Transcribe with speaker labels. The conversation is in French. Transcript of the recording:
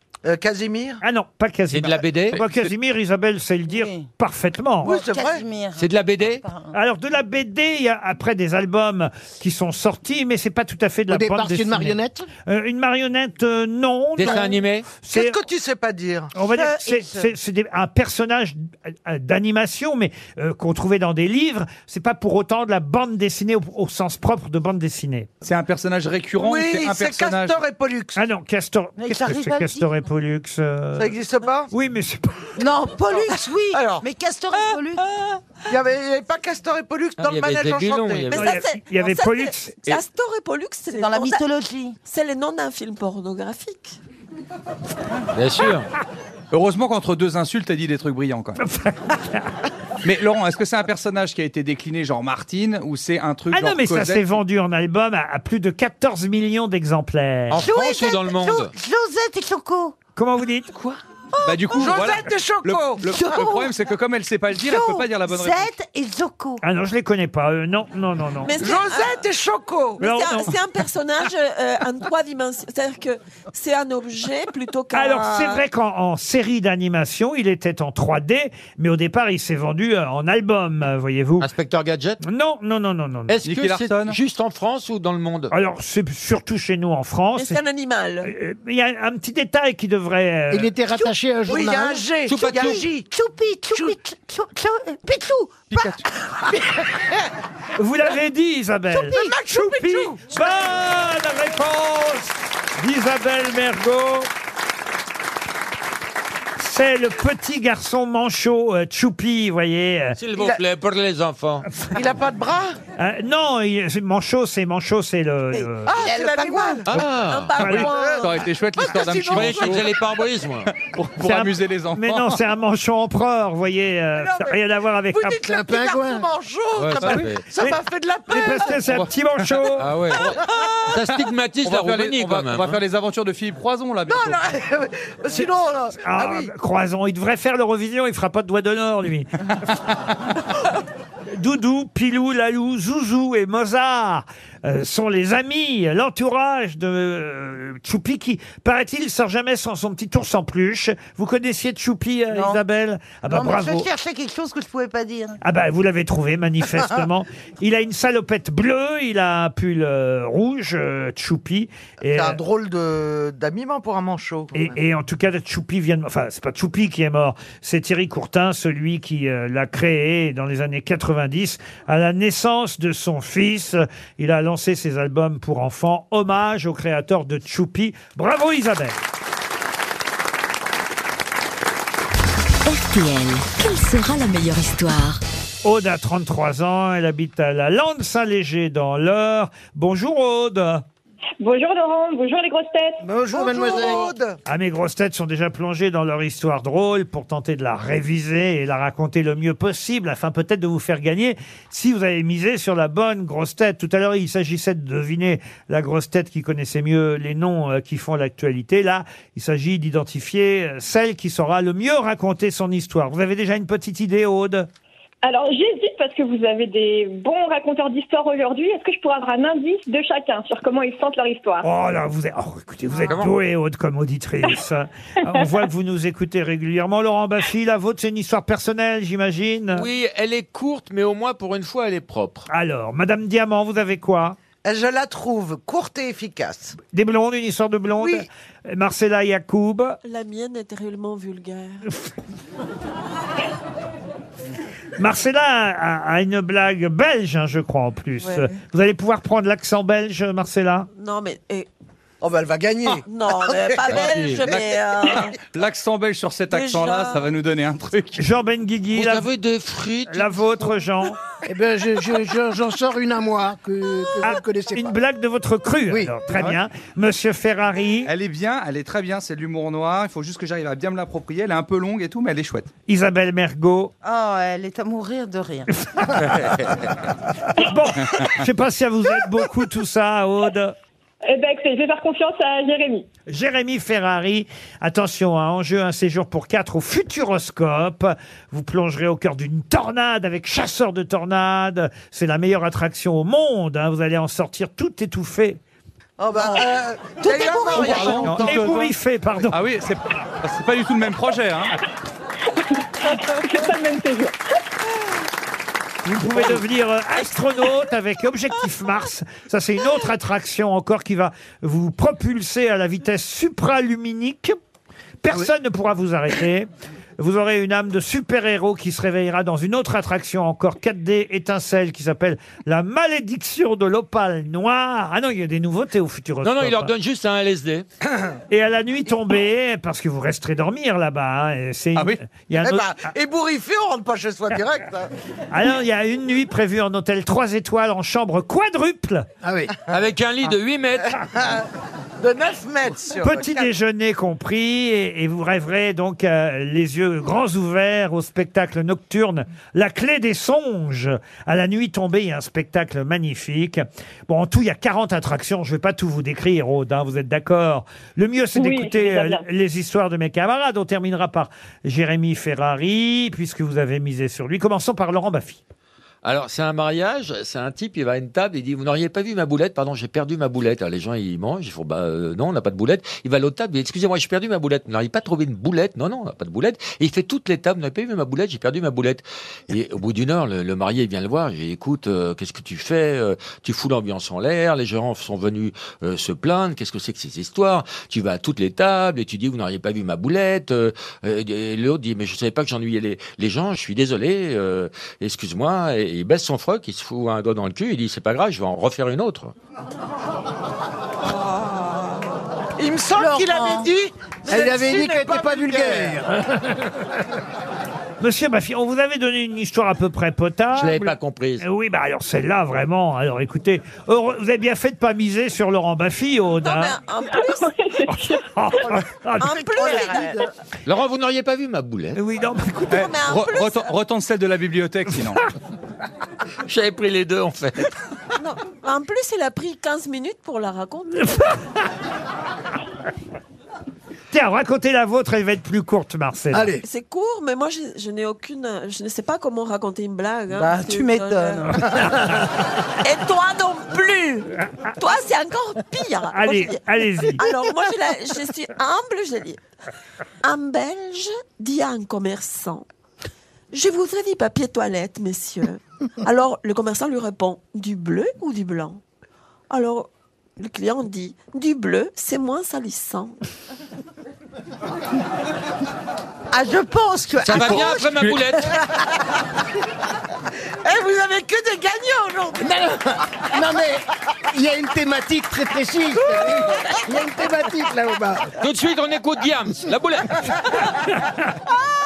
Speaker 1: Casimir
Speaker 2: Ah non, pas Casimir.
Speaker 3: C'est de la BD
Speaker 2: Moi, Casimir, Isabelle sait le dire parfaitement.
Speaker 4: Oui, c'est vrai. Casimir.
Speaker 3: C'est de la BD
Speaker 2: Alors de la BD, il y a après des albums qui sont sortis, mais c'est pas tout à fait de
Speaker 5: Au
Speaker 2: la
Speaker 5: départ,
Speaker 2: bande
Speaker 5: c'est une
Speaker 2: dessinée.
Speaker 5: marionnette
Speaker 2: Euh, Une marionnette, euh, non.
Speaker 3: Dessin
Speaker 2: non.
Speaker 3: animé
Speaker 2: C'est
Speaker 1: Qu'est-ce que tu sais pas dire
Speaker 2: on va dire que
Speaker 1: Euh,
Speaker 2: c'est-
Speaker 1: il se-
Speaker 2: c'est c'est des- un personnage euh, d'animation, mais euh, qu'on trouvait dans des livres. C'est pas pour autant de la bande dessinée au, au sens propre de bande dessinée.
Speaker 6: C'est un personnage récurrent ou c'est un personnage
Speaker 1: et Pollux.
Speaker 2: Ah non, Castor.
Speaker 4: Mais
Speaker 2: Qu'est-ce que
Speaker 4: j'arrive
Speaker 2: c'est
Speaker 4: pas à le
Speaker 2: Castor et Pollux euh
Speaker 1: Ça existe pas
Speaker 2: Oui, mais c'est pas.
Speaker 4: je- Non, Pollux, oui. Mais Castor et Pollux.
Speaker 1: Il n'y avait, il y avait pas Castor et Pollux
Speaker 3: Ah,
Speaker 1: dans
Speaker 3: il
Speaker 1: le
Speaker 3: y avait
Speaker 1: manège
Speaker 3: Zébulon,
Speaker 1: enchanté.
Speaker 3: il y avait-
Speaker 7: Mais
Speaker 3: Non,
Speaker 7: ça,
Speaker 3: il y a-
Speaker 7: c'est-
Speaker 3: il y avait
Speaker 7: non, ça,
Speaker 3: Pollux
Speaker 7: c'est-
Speaker 3: et-
Speaker 7: Castor et Pollux, c'est
Speaker 4: dans la
Speaker 7: le nom d'un-
Speaker 4: mythologie.
Speaker 7: C'est le nom d'un film pornographique.
Speaker 3: Bien sûr.
Speaker 6: Heureusement qu'entre deux insultes, t'as dit des trucs brillants quand même. Mais Laurent, est-ce que c'est un personnage qui a été décliné genre Martine ou c'est un truc
Speaker 2: Ah non,
Speaker 6: genre
Speaker 2: mais ça
Speaker 6: Cosette
Speaker 2: s'est vendu en album à, à plus de 14 millions d'exemplaires.
Speaker 3: En France ou dans le monde
Speaker 4: Josette et Choco.
Speaker 2: Comment vous dites Quoi
Speaker 1: Oh,
Speaker 6: Bah du coup,
Speaker 4: Josette
Speaker 6: voilà.
Speaker 4: et Choco.
Speaker 6: Le, le-
Speaker 4: Choco.
Speaker 6: le problème, c'est que comme elle sait pas le dire, elle peut pas dire la bonne réponse.
Speaker 4: Josette et Zoko.
Speaker 2: Ah non, je les connais pas. eux. non, non, non, non.
Speaker 1: Josette et Choco
Speaker 7: Mais
Speaker 2: Non,
Speaker 7: c'est un-
Speaker 2: non.
Speaker 7: C'est un personnage euh, en trois dimensions. C'est-à-dire que c'est un objet plutôt qu'un.
Speaker 2: Alors c'est vrai qu'en en série d'animation, il était en 3D, mais au départ, il s'est vendu euh, en album, euh, voyez-vous.
Speaker 3: Inspecteur Gadget
Speaker 2: Non, non, non, non, non. non.
Speaker 3: Est-ce que c'est juste en France ou dans le monde
Speaker 2: Alors c'est surtout chez nous en
Speaker 7: Mais
Speaker 2: France.
Speaker 7: c'est un animal.
Speaker 2: Euh, mais Il y a un petit détail qui devrait. euh,
Speaker 5: Il était rattaché à un
Speaker 1: Oui, il y a un
Speaker 5: journal.
Speaker 1: G.
Speaker 3: Choupa
Speaker 1: Il y a un
Speaker 3: Chou.
Speaker 1: J.
Speaker 4: Choupi, Choupi, Chou- Chou- Pichou. Pa-
Speaker 2: Vous l'avez dit, Isabelle.
Speaker 1: Le Mac Choupi
Speaker 2: Choupi.
Speaker 1: Chou.
Speaker 2: Bonne réponse d'Isabelle Mergot. C'est le petit garçon manchot, euh, Choupi, vous voyez. euh,
Speaker 3: S'il vous plaît, pour les enfants.
Speaker 1: Il a pas de bras
Speaker 2: Euh, non, il- c'est Manchot, c'est Manchot, c'est le. le-
Speaker 1: Ah, c'est l'animal
Speaker 3: Ah
Speaker 6: Ça aurait été chouette l'histoire d'un
Speaker 1: Parce que
Speaker 6: petit
Speaker 3: Je croyais
Speaker 6: manchot
Speaker 3: que vous allez par moi.
Speaker 6: pour, pour
Speaker 2: c'est un-
Speaker 6: amuser les enfants.
Speaker 2: Mais non, c'est un manchon empereur, vous voyez. euh,
Speaker 1: Non,
Speaker 2: ça n'a
Speaker 1: mais-
Speaker 2: rien à voir avec
Speaker 1: Vous
Speaker 2: un-
Speaker 1: dites le petit garçon manchot
Speaker 3: Ouais,
Speaker 1: ça
Speaker 3: ça
Speaker 1: m'a-
Speaker 3: fait-
Speaker 1: Ça m'a fait de la
Speaker 2: Mais parce
Speaker 1: peine
Speaker 2: que c'est un petit manchot.
Speaker 3: Ah ouais. Ça stigmatise
Speaker 6: On
Speaker 3: la
Speaker 6: va, faire
Speaker 3: Roumanie
Speaker 6: les, on,
Speaker 3: quand
Speaker 6: va,
Speaker 3: même.
Speaker 6: on va
Speaker 3: hein.
Speaker 6: faire les aventures de Philippe Croison là. bientôt.
Speaker 1: Non, non, Sinon, là-
Speaker 2: Ah,
Speaker 1: ah oui
Speaker 2: Croison, il devrait faire l'Eurovision, il fera pas de doigt d'honneur, lui. Doudou, Pilou, Lalou, Zouzou et Mozart euh, sont les amis, l'entourage de euh, Tchoupi qui, paraît-il, sort jamais sans son petit ours en peluche. Vous connaissiez Tchoupi, euh, Isabelle Ah bah
Speaker 4: Non, mais
Speaker 2: bravo
Speaker 4: je cherchais quelque chose que je pouvais pas dire.
Speaker 2: ah bah vous l'avez trouvé manifestement. il a une salopette bleue, il a un pull euh, rouge, euh, Tchoupi. C'est un drôle de d'amiment pour un manchot. Et, et en tout cas, Tchoupi vient de... Enfin, c'est pas Tchoupi qui est mort, c'est Thierry Courtin, celui qui euh, l'a créé dans les années 90. À la naissance de son fils, euh, il a lancé ses albums pour enfants, hommage au créateur de Tchoupi. Bravo Isabelle
Speaker 8: RTL, quelle sera la meilleure histoire
Speaker 2: Aude a 33 ans, elle habite à la Lande Saint-Léger dans l'Eure. Bonjour Aude.
Speaker 9: Bonjour Laurent, bonjour les grosses têtes. Bonjour,
Speaker 1: mademoiselle.
Speaker 2: Ah, mes grosses têtes sont déjà plongées dans leur histoire drôle pour tenter de la réviser et la raconter le mieux possible afin peut-être de vous faire gagner si vous avez misé sur la bonne grosse tête. Tout à l'heure, il s'agissait de deviner la grosse tête qui connaissait mieux les noms euh, qui font l'actualité. Là, il s'agit d'identifier euh, celle qui saura le mieux raconter son histoire. Vous avez déjà une petite idée, Aude
Speaker 9: Alors j'hésite parce que vous avez des bons raconteurs d'histoire aujourd'hui. Est-ce que je pourrais avoir un indice de chacun sur comment ils sentent leur histoire
Speaker 2: Oh là, vous êtes, oh, écoutez, vous êtes douée, Aude, comme auditrice. Ah, On voit que vous nous écoutez régulièrement. Laurent Baffy, la vôtre, c'est une histoire personnelle, j'imagine
Speaker 3: Oui, elle est courte, mais au moins pour une fois, elle est propre.
Speaker 2: Alors, Madame Diamant, vous avez quoi
Speaker 1: Je la trouve courte et efficace.
Speaker 2: Des blondes, une histoire de blonde Marcella Yacoub
Speaker 7: La mienne est réellement vulgaire.
Speaker 2: Marcella a, a- a une blague belge, hein, je crois, en plus.
Speaker 7: Ouais.
Speaker 2: Vous allez pouvoir prendre l'accent belge, Marcella
Speaker 7: non, mais.
Speaker 1: Oh, bah elle va gagner.
Speaker 7: non, mais pas
Speaker 6: Tranquille.
Speaker 7: belge, mais. euh,
Speaker 6: L'accent belge sur cet
Speaker 7: Déjà.
Speaker 6: accent-là, ça va nous donner un truc.
Speaker 2: Jean Benguigui,
Speaker 6: Vous
Speaker 2: la-
Speaker 6: avez
Speaker 2: des frites La vôtre, Jean.
Speaker 5: Eh ben, je- je- je- j'en sors une à moi que, que
Speaker 2: Ah.
Speaker 5: vous ne connaissez pas.
Speaker 2: Une blague de votre cru,
Speaker 5: Oui.
Speaker 2: alors. Très bien. Monsieur Ferrari.
Speaker 6: Ah Elle est bien, elle est très bien, c'est de l'humour noir. Il faut juste que j'arrive à bien me l'approprier. Elle est un peu longue et tout, mais elle est chouette.
Speaker 2: Isabelle Mergot.
Speaker 4: Oh, elle est à mourir de rire.
Speaker 2: bon, je sais pas si ça vous aide beaucoup tout ça, Aude.
Speaker 9: Eh ben, écoutez, je vais faire confiance à Jérémy.
Speaker 2: Jérémy Ferrari, attention, hein, en jeu un séjour pour quatre au Futuroscope. Vous plongerez au cœur d'une tornade avec chasseur de tornades. C'est la meilleure attraction au monde. hein. Vous allez en sortir tout étouffé.
Speaker 5: Ah
Speaker 1: Oh, bah. euh, d'ailleurs, non, il y a pas longtemps.
Speaker 2: Ébouriffé, pardon.
Speaker 6: Ah oui, c'est c'est pas du tout le même projet. Hein.
Speaker 9: C'est pas le même séjour.
Speaker 2: Vous pouvez devenir euh, astronaute avec Objectif Mars. Ça, c'est une autre attraction encore qui va vous propulser à la vitesse supraluminique.
Speaker 3: Ah
Speaker 2: Personne ne pourra vous arrêter. Vous aurez une âme de super-héros qui se réveillera dans une autre attraction encore 4D étincelle qui s'appelle La malédiction de l'opale noire. Ah non, il y a des nouveautés au futur.
Speaker 3: Non, non, il leur donne juste un LSD.
Speaker 2: Et à la nuit tombée, parce que vous resterez dormir là-bas. hein, et
Speaker 3: Ah
Speaker 2: c'est une- il y a un
Speaker 1: Eh
Speaker 2: autre-
Speaker 3: bah,
Speaker 1: ben, ébouriffé, on rentre pas chez soi direct. hein.
Speaker 2: Alors, il y a une nuit prévue en hôtel 3 étoiles en chambre quadruple. Ah oui.
Speaker 3: Avec un lit de 8 mètres.
Speaker 1: De 9 mètres sur.
Speaker 2: Petit déjeuner compris, et, et vous rêverez donc euh, les yeux grands ouverts au spectacle nocturne La clé des songes. À la nuit tombée, il y a un spectacle magnifique. Bon, en tout, il y a 40 attractions. Je vais pas tout vous décrire, Aude, hein, vous êtes d'accord. Le mieux, c'est
Speaker 9: Oui,
Speaker 2: d'écouter
Speaker 9: très
Speaker 2: euh,
Speaker 9: bien.
Speaker 2: les histoires de mes camarades. On terminera par Jérémy Ferrari, puisque vous avez misé sur lui. Commençons par Laurent Baffy.
Speaker 3: Alors, c'est un mariage, c'est un type, il va à une table, il dit Vous n'auriez pas vu ma boulette Pardon, j'ai perdu ma boulette. Alors, les gens, ils mangent, ils font Bah euh, non, on n'a pas de boulette. Il va à l'autre table, il dit Excusez-moi, j'ai perdu ma boulette. Vous n'arrivez pas à trouver une boulette Non, non, on n'a pas de boulette. Et il fait toutes les tables Vous n'avez pas vu ma boulette, j'ai perdu ma boulette. Et au bout d'une heure, le, le marié vient le voir, il dit Écoute, euh, qu'est-ce que tu fais Euh, Tu fous l'ambiance en l'air, les gens sont venus euh, se plaindre, qu'est-ce que c'est que ces histoires Tu vas à toutes les tables et tu dis Vous n'auriez pas vu ma boulette. Euh, euh, et l'autre dit Mais je ne savais pas que j'ennuyais les, les gens, je suis désolé, euh, excuse-moi. Et il baisse son froc, il se fout un doigt dans le cul, il dit C'est pas grave, je vais en refaire une autre.
Speaker 1: Il me semble qu'il avait dit.
Speaker 5: Elle
Speaker 1: celle-ci
Speaker 5: avait dit
Speaker 1: n'est
Speaker 5: qu'elle n'était pas vulgaire.
Speaker 2: Monsieur Baffy, on vous avait donné une histoire à peu près potable.
Speaker 3: Je l'avais pas comprise.
Speaker 2: Euh, Oui, bah alors celle-là, vraiment. Alors écoutez, heureux- vous avez bien fait de pas miser sur Laurent Baffy, Aude. hein.
Speaker 7: en plus.
Speaker 2: Ah, ah, ah,
Speaker 7: En plus, il-
Speaker 3: euh, Laurent, vous n'auriez pas vu ma boulette
Speaker 2: Oui, non,
Speaker 6: Eh, re- retent- retente celle de la bibliothèque sinon.
Speaker 3: J'avais pris les deux en fait.
Speaker 7: non, en plus, il a pris 15 minutes pour la raconter.
Speaker 2: Tiens, racontez la vôtre, elle va être plus courte, Marcel.
Speaker 7: C'est court, mais moi, je, je n'ai aucune. Je ne sais pas comment raconter une blague. hein,
Speaker 2: Bah,
Speaker 7: parce que-
Speaker 2: tu m'étonnes.
Speaker 7: Et toi non plus. Toi, c'est encore pire.
Speaker 2: Allez,
Speaker 7: Moi, je dis-
Speaker 2: allez-y.
Speaker 7: Alors, moi, je, la- je suis humble, je dis. Un Belge dit à un commerçant Je voudrais du papier toilette, messieurs. Alors, le commerçant lui répond Du bleu ou du blanc Alors, le client dit Du bleu, c'est moins salissant.
Speaker 1: Ah, je pense que.
Speaker 7: Ça va
Speaker 1: Ah,
Speaker 7: bien
Speaker 1: je-
Speaker 7: après ma boulette.
Speaker 1: Eh, vous avez que des gagnants aujourd'hui.
Speaker 5: Non, mais il y a une thématique très précise. Il y a une thématique là-haut bas.
Speaker 3: Tout de suite, on écoute Diams, la boulette.
Speaker 5: Ah,